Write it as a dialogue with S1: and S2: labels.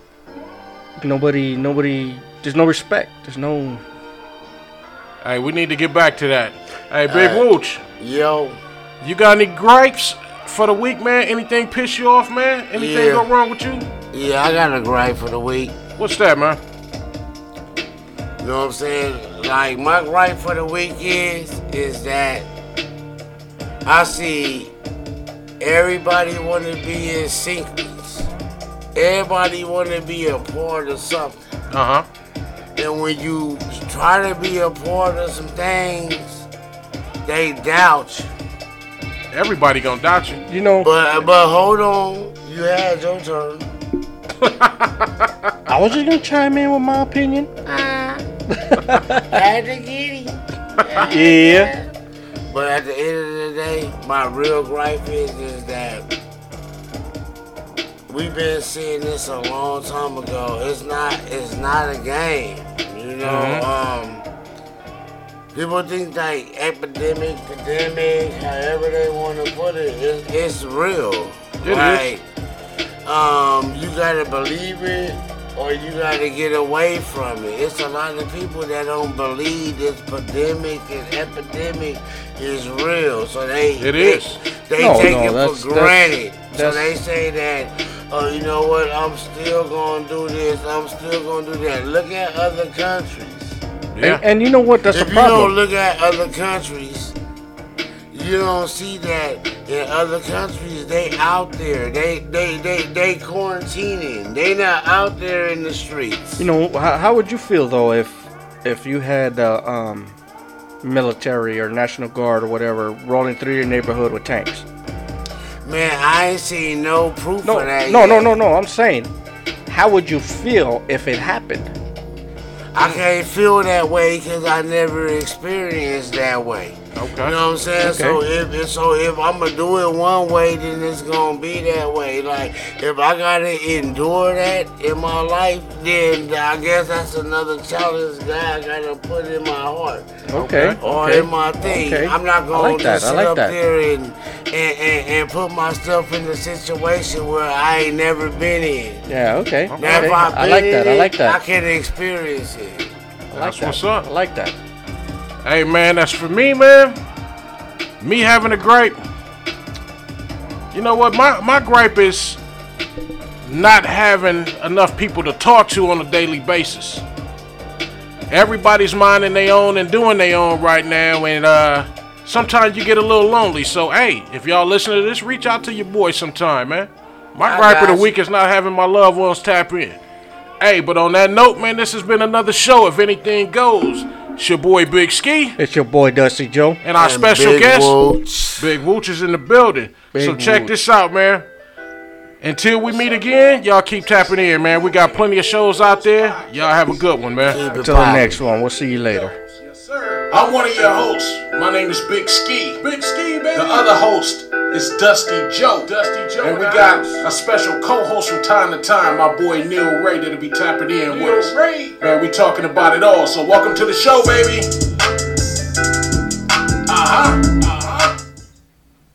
S1: Nobody nobody. There's no respect. There's no.
S2: Hey, we need to get back to that. Hey, Big Wooch,
S3: Yo,
S2: you got any gripes for the week, man? Anything piss you off, man? Anything
S3: Yeah.
S2: go wrong with you?
S3: yeah, I got a gripe for the week.
S2: What's that, man?
S3: You know what I'm saying? Like my gripe for the week is is that I see everybody want to be in sync. Everybody want to be a part of something,
S2: Uh huh.
S3: and when you try to be a part of some things, they doubt you.
S2: Everybody gonna doubt you.
S1: You know.
S3: But but hold on, you had your turn.
S1: I was just gonna chime in with my opinion.
S3: Had to get it.
S1: Yeah.
S3: But at the end of the day, my real gripe is is that we've been seeing this a long time ago. It's not it's not a game. You know, um people think like epidemic, pandemic, however they wanna put it, it it's real.
S2: It is.
S3: like um you gotta believe it or you gotta get away from it. It's a lot of people that don't believe this pandemic and epidemic is real. So they
S2: It
S3: they-
S2: is.
S3: They,
S1: No,
S3: take
S1: no,
S3: it
S1: that's-
S3: for
S1: that's-
S3: granted. so
S1: that's-
S3: they say that, oh, you know what? I'm still gonna do this. I'm still gonna do that. Look at other countries.
S2: Yeah.
S1: And, and you know what? That's
S3: if
S1: the
S3: you don't
S1: problem.
S3: look at other countries, you don't see that in other countries they out there. They they they they quarantining. They not out there in the streets.
S1: You know, how, how would you feel though if if you had uh, um, military or national guard or whatever rolling through your neighborhood with tanks?
S3: Man, I ain't seen no proof
S1: No,
S3: of that.
S1: no,
S3: yet.
S1: no, no, no. I'm saying, how would you feel if it happened?
S3: I can't feel that way because I never experienced that way. You
S2: Okay.
S3: know what I'm saying? So
S1: Okay.
S3: if if- so, if I'm gonna do it one way, then it's gonna be that way. Like if I gotta endure that in my life, then I guess that's another challenge that I gotta put in my heart
S1: Okay. Okay.
S3: or in my thing.
S1: Okay.
S3: I'm not
S1: I
S3: gonna
S1: like that,
S3: just
S1: I
S3: sit
S1: like
S3: up
S1: that.
S3: there and and, and and put myself in a situation where I ain't never been in.
S1: Yeah. Okay.
S3: Now,
S1: okay.
S3: if I've
S1: I like
S3: been
S1: that.
S3: in
S1: I
S3: it,
S1: like
S3: I
S1: that.
S3: can experience it.
S1: I like
S2: That's
S1: that.
S2: what's up.
S1: I like that.
S2: Hey man, that's for me, man. Me having a gripe. You know what? My my gripe is not having enough people to talk to on a daily basis. Everybody's minding their own and doing their own right now, and uh, sometimes you get a little lonely. So hey, if y'all listen to this, reach out to your boy sometime, man. My
S3: I
S2: gripe of
S3: got
S2: the
S3: you.
S2: week is not having my loved ones tap in. Hey, but on that note, man, this has been another show. If anything goes, it's your boy Big Ski
S1: It's your boy Dusty Joe.
S2: and our
S3: And
S2: special
S3: Big
S2: guest,
S3: Wooch.
S2: Big Wooch, is in the building. so
S1: Big
S2: check
S1: Wooch.
S2: this out, man. Until we meet again, y'all keep tapping in, man. We got plenty of shows out there. Y'all have a good one, man.
S3: Keep it
S1: Till the
S3: poppin'.
S1: next one. We'll see you later.
S4: I'm one of your hosts. My name is Big Ski. Big Ski, baby. The other host is Dusty Joe. Dusty Joe. And we got a special co-host from time to time, my boy Neil Ray, that'll be tapping in with us. Man, we talking about it all. So welcome to the show, baby. Uh huh.